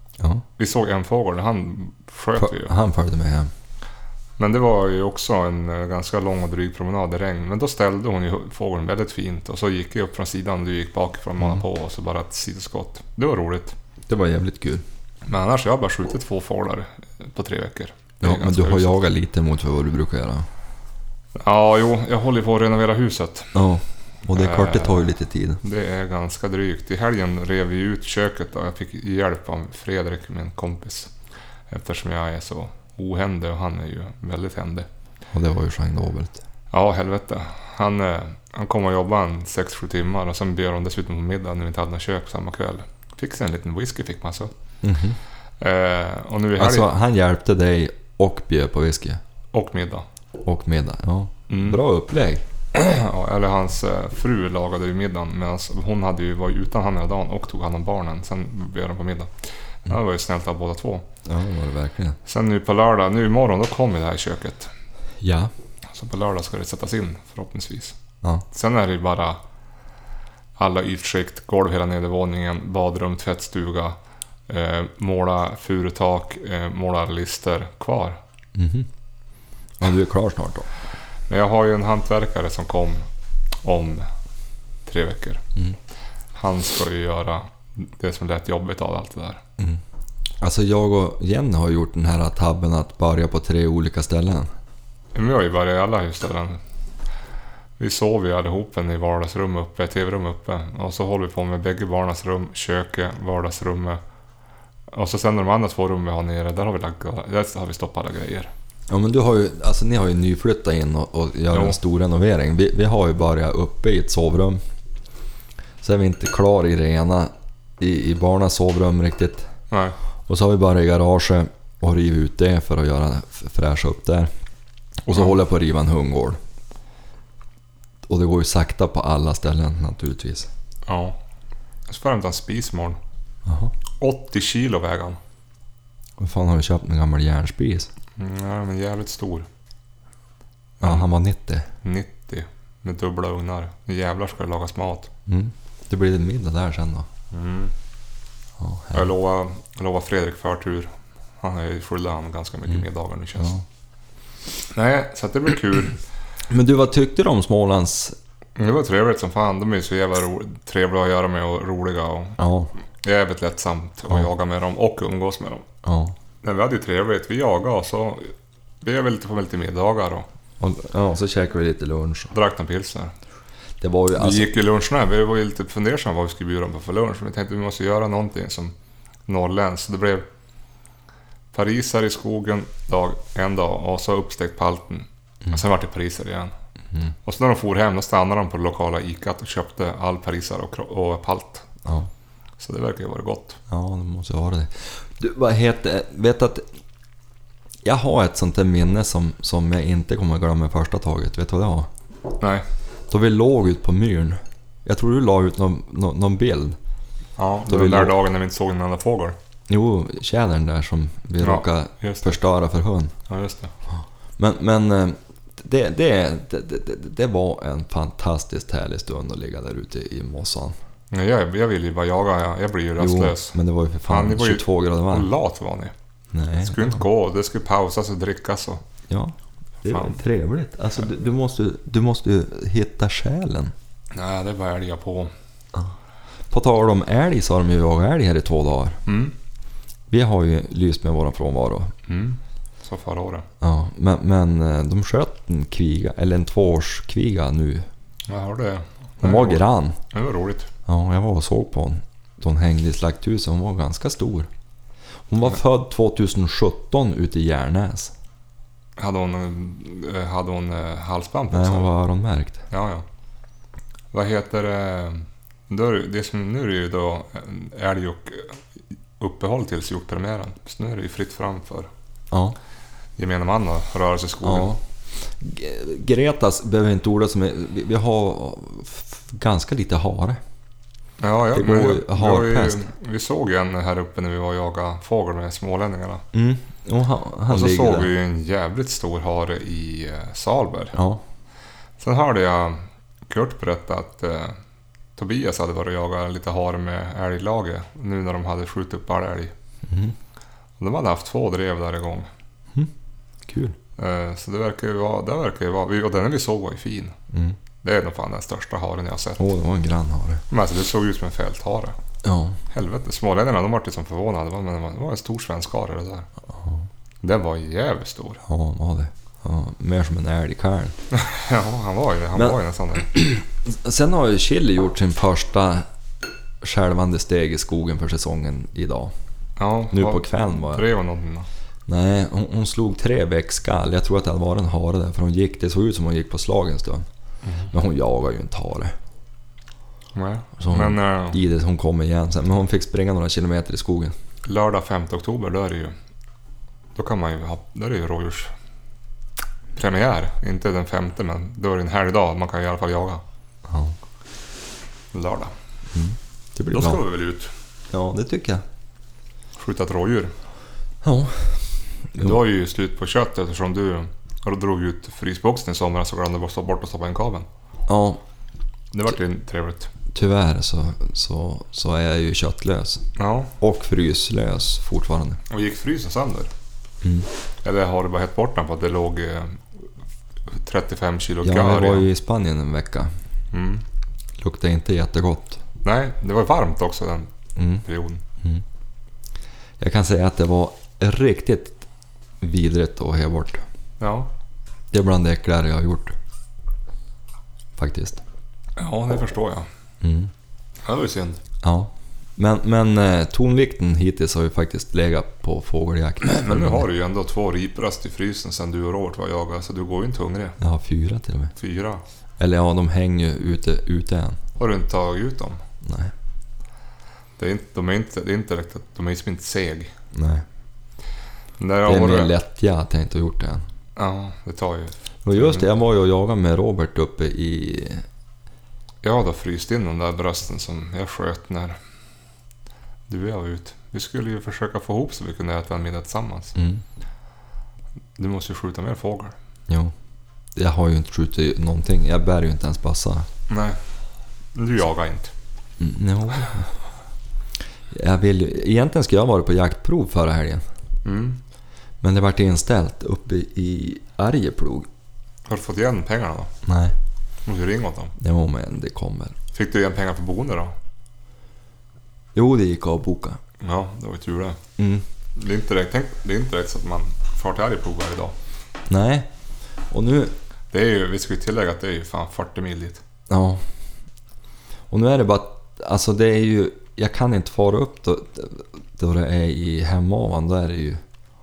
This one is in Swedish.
Ja. Vi såg en fågel, han sköt vi ju. För, han följde med hem. Men det var ju också en eh, ganska lång och dryg promenad i regn. Men då ställde hon ju fågeln väldigt fint och så gick jag upp från sidan och du gick bakifrån och Mm. manade på och så bara ett sidoskott. Det var roligt. Det var jävligt kul. Men annars har jag bara skjutit två fåglar på tre veckor. Det är Ja, men ganska du har uselt. jagat lite mot vad du brukar göra. Ja, jo, jag håller på att renovera huset. Ja, och det är klart det Eh. tar ju lite tid. Det är ganska drygt. I helgen rev vi ut köket och jag fick hjälp av Fredrik, min kompis. Eftersom jag är så ohändig och han är ju väldigt händig. Och det var ju genrobelt. Ja, helvete. Han, eh, han kom och jobbade en 6-7 timmar och sen bjöd de dessutom på middag när vi inte hade något kök samma kväll. Fick sig en liten whisky fick man så. Mhm. Eh, och nu i helgen... Alltså, han hjälpte dig och bjöd på whisky. Och middag. Och middag. Ja. Mm. Bra upplägg. Ja, eller hans eh, fru lagade ju middagen medan hon hade ju, var ju utan han hela dagen och tog hand om barnen. Sen bjöd de på middag. Det var ju snällt av båda två. Ja, det var det verkligen. Sen nu på lördag, nu imorgon, då kommer det här köket. Ja. Så på lördag ska det sättas in förhoppningsvis. Ja. Sen är det ju bara alla ytskikt, golv hela nedervåningen, badrum, tvättstuga, eh, måla furutak, eh, måla lister kvar. Mhm. Ja, du är klar snart då? Men jag har ju en hantverkare som kom om tre veckor. Mm. Han ska ju göra det som lät jobbigt av allt det där. Alltså jag och Jenny har gjort den här tabben att börja på tre olika ställen. Men vi har ju varit i alla husställen. Vi sov ju allihop i vardagsrum uppe, tv-rum uppe. Och så håller vi på med bägge barnens rum, köket, vardagsrummet. Och så sen de andra två rummen vi har nere, där har vi, lagt, där har vi stoppat alla grejer. Ja men du har ju, alltså ni har ju nyflyttat in och, och gör Ja. en stor renovering. Vi, vi har ju börjat uppe i ett sovrum. Så är vi inte klar i det ena, i, i barnas sovrum riktigt. Nej, Och så har vi börjat i garaget och rivit ut det för att göra f- fräscha upp där. Och så Ja. håller jag på att riva en hundgård. Och det går ju sakta på alla ställen naturligtvis. ja. Så får jag hämta en spis imorgon. Jaha. 80 kilo väger han. Vad fan har du köpt en gammal järnspis? Nej, Mm, men jävligt stor. Ja, han var 90. 90 med dubbla ugnar. Nu jävlar ska det lagas mat. Mm. Det blir en middag där sen då. Mm. Ja, här- Jag lovar, jag lovar Fredrik förtur. Han är ju full han ganska mycket middagar nu känns det. Mm. ja. Nej, så att det blir kul. Men du, vad tyckte du om Smålands... Det var trevligt som fan. De är ju så jävla ro- trevliga att göra med och roliga och Ja, jävligt lättsamt att Ja. jaga med dem och umgås med dem. ja. Nej, vi hade ju trevligt. Vi jagade och så blev vi lite på lite middagar och Och, ja, så käkade vi lite lunch. drack en pilsner. Det var ju alltså... Vi gick ju luncherna. Vi var ju lite fundersamma vad vi skulle bjuda dem på för lunch. Men vi tänkte vi måste göra någonting som norrländskt. Så det blev pariser i skogen dag, en dag och så uppstekt palten. Och sen vart det pariser igen. Mm. Och sen när de for hem då stannade de på det lokala Icat och köpte all pariser och, kro- och palt. Ja, Så det verkar ju vara gott. ja det måste vara det. Du, vad heter... Vet att... Jag har ett sånt där minne som, som jag inte kommer glömma i första taget. Vet du vad det var? Nej. Då vi låg ut på myren. Jag tror du la ut någon, någon, någon bild. Ja, Då den vill där du- dagen när vi inte såg en enda fågel. Jo, tjädern där som vi Ja. råkade Just det. förstöra för hund. Ja, just det. Men, men eh, det, det, det, det, det var en fantastiskt härlig stund att ligga där ute i mossan. Nej, jag, jag vill ju bara jaga. Jag, jag blir ju rastlös. men det var ju för fan Fan, det var ju- 22 grader Och varmt. lat var ni. Det Nej. skulle inte gå. Det skulle pausas och drickas och... Ja. Det är Fan. väl trevligt. Alltså, du, du, måste, du måste ju hitta själen. Nej, det är bara älgar på. På tal om älg så har de ju jagat älg här i två dagar. Mm. Vi har ju lyst med vår frånvaro. Mm. Så förra året. Ja, men, men eh, de sköt en kviga, eller en tvåårskviga nu. Jag hörde det. Hon Det var grann. Det var roligt. Ja, jag var och såg på hon. Då hon hängde i slakthuset. Hon var ganska stor. Hon var född 2017 ute i Järnäs. Hade hon, eh, hade hon eh, halsband på Nej, sig? hon var öronmärkt. Ja, ja. Vad heter det? Då är det, det som, nu är det ju då en älg och eh, uppehåll tills hjortpremiären. Så nu är det ju fritt fram för Ja. gemene man att röra sig i skogen. ja. G- Gretas behöver inte orda som är, vi, vi har f- ganska lite hare. Ja, ja, Det men går vi- harpest. vi, vi såg ju en här uppe när vi var och jagade fågel med smålänningarna. Mm. Och han, han och så ligger såg där. vi ju en jävligt stor hare i eh, Salberg. Ja. Sen hörde jag Kurt berätta att eh, Tobias hade varit och jagat lite hare med älglaget nu när de hade skjutit upp all älg. Mm. Och de hade haft två drev där igång. Kul. Eh, så det verkar ju vara... Det verkar ju vara vi- och den vi såg var ju fin. Mm. Det är nog fan den största haren jag har sett. Åh, det var en grann hare. Men alltså det såg ut som en fälthare. Ja. Helvete, smålänningarna de vart ju som förvånade. Men det var- det var en stor svensk hare det där. Den var jävligt stor. Ja, hon var det. Ja, mer som en älgkalv. Ja, han var ju det. Han Men- var ju nästan det. Sen har ju Chili gjort sin första skälvande steg i skogen för säsongen idag. Ja, Nu vad- på kvällen var det. Drev hon någonting då? Nej, hon, hon slog tre väckskall. Jag tror att det hade varit en hare där, för hon gick, det såg ut som hon gick på slag en stund. Men hon jagar ju inte hare. Nej. Så hon- Men eh, I det, hon kom igen sen. Men hon fick springa några kilometer i skogen. lördag 5 oktober, då är det ju... Då kan man ju ha... Då är det ju rådjurs... premiär. Inte den femte, men då är det en helgdag. Man kan i alla fall jaga Ja, lördag. det blir Då ska bra. vi väl ut Ja, det tycker jag. skjuta ett rådjur. Ja. Du har ju slut på kött eftersom du du drog ut frysboxen i somras och glömde bara bort att stoppa in kabeln. Ja, Det vart ju trevligt. tyvärr så, så, så är jag ju köttlös. Ja. Och fryslös fortfarande. Och gick frysen sönder? Mm. Eller har du bara hett bort den för att det låg eh, 35 kilo Ja, gör jag var i? ju i Spanien en vecka. Mm. Luktade inte jättegott. Nej, det var ju varmt också den Mm. perioden. Jag kan säga att det var riktigt vidrigt att hea bort. Ja, Det är bland det äckligare jag har gjort. Faktiskt. ja det förstår jag. Mm. Ja, Det var ju synd. Ja. Men, men eh, tonvikten hittills har ju faktiskt legat på fågeljakt. Men nu har du ju ändå två riprast i frysen sen du och Robert var och jagade, så du går ju inte hungrig. Jag har fyra till och med. Fyra. Eller ja, de hänger ju ute, ute än. Har du inte tagit ut dem? Nej. Det är inte, de är inte, det är inte direkt att de är liksom inte seg. Nej. När Det är har min du... lättja att jag inte har gjort det än. Ja, det tar ju... Och just det, jag var ju och jagade med Robert uppe i... Jag har då fryst in de där brösten som jag sköt när du och jag var ut. Vi skulle ju försöka få ihop så vi kunde äta en middag tillsammans. Mm. Du måste ju skjuta mer fågel. Jo. Jag har ju inte skjutit någonting. Jag bär ju inte ens bassa. Nej. Du jagar inte. Mm, jo. Jag vill ju- Egentligen skulle jag ha varit på jaktprov förra helgen. Mm. Men det vart inställt uppe i Arjeplog. Har du fått igen pengarna då? Nej. Måste du ringa åt dem. Jo men det kommer. Fick du igen pengar för boende då? Jo det gick att boka. Ja, det var ju tur det. Mm. Det är inte direkt, tänk, det är inte direkt så att man far till Arjeplog varje dag. Nej. Och nu... Det är ju, vi ska ju tillägga att det är ju fan 40 mil dit. Ja. Och nu är det bara... att- Alltså det är ju... Jag kan inte fara upp då, då det är i Hemavan. Då är det ju